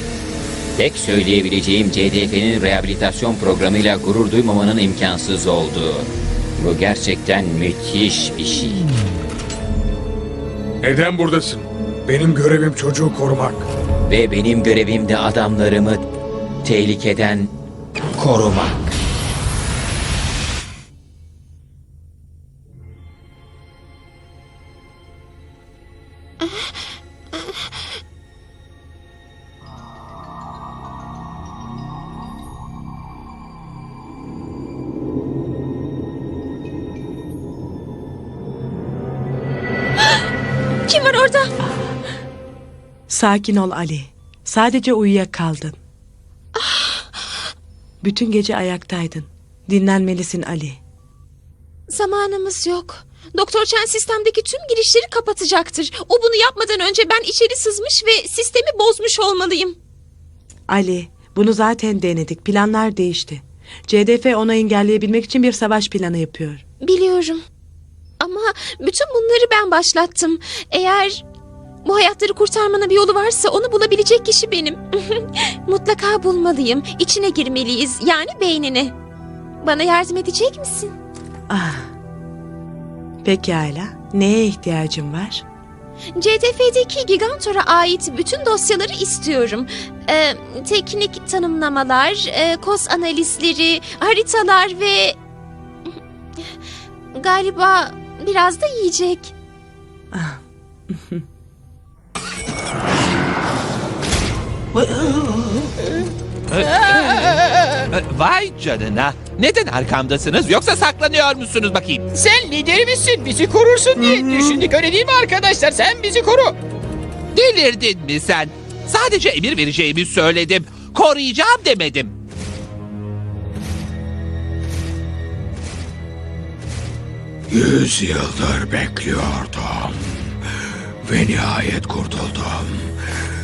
Tek söyleyebileceğim CDF'nin rehabilitasyon programıyla gurur duymamanın imkansız olduğu. Bu gerçekten müthiş bir şey. Neden buradasın? Benim görevim çocuğu korumak. Ve benim görevim de adamlarımı tehlikeden korumak. Kim var orada? Sakin ol Ali. Sadece uyuyakaldın. Bütün gece ayaktaydın. Dinlenmelisin Ali. Zamanımız yok. Doktor Chen sistemdeki tüm girişleri kapatacaktır. O bunu yapmadan önce ben içeri sızmış ve sistemi bozmuş olmalıyım. Ali, bunu zaten denedik. Planlar değişti. CDF onu engelleyebilmek için bir savaş planı yapıyor. Biliyorum. Ama bütün bunları ben başlattım. Eğer bu hayatları kurtarmanın bir yolu varsa onu bulabilecek kişi benim. Mutlaka bulmalıyım. İçine girmeliyiz. Yani beynine. Bana yardım edecek misin? Ah. Pekala. Neye ihtiyacın var? CDF'deki Gigantor'a ait bütün dosyaları istiyorum. Ee, teknik tanımlamalar, e, kos analizleri, haritalar ve... Galiba biraz da yiyecek. Vay canına. Neden arkamdasınız yoksa saklanıyor musunuz bakayım? Sen liderimizsin bizi korursun diye düşündük öyle değil mi arkadaşlar? Sen bizi koru. Delirdin mi sen? Sadece emir vereceğimi söyledim. Koruyacağım demedim. Yüz yıldır bekliyordum. Ve nihayet kurtuldum.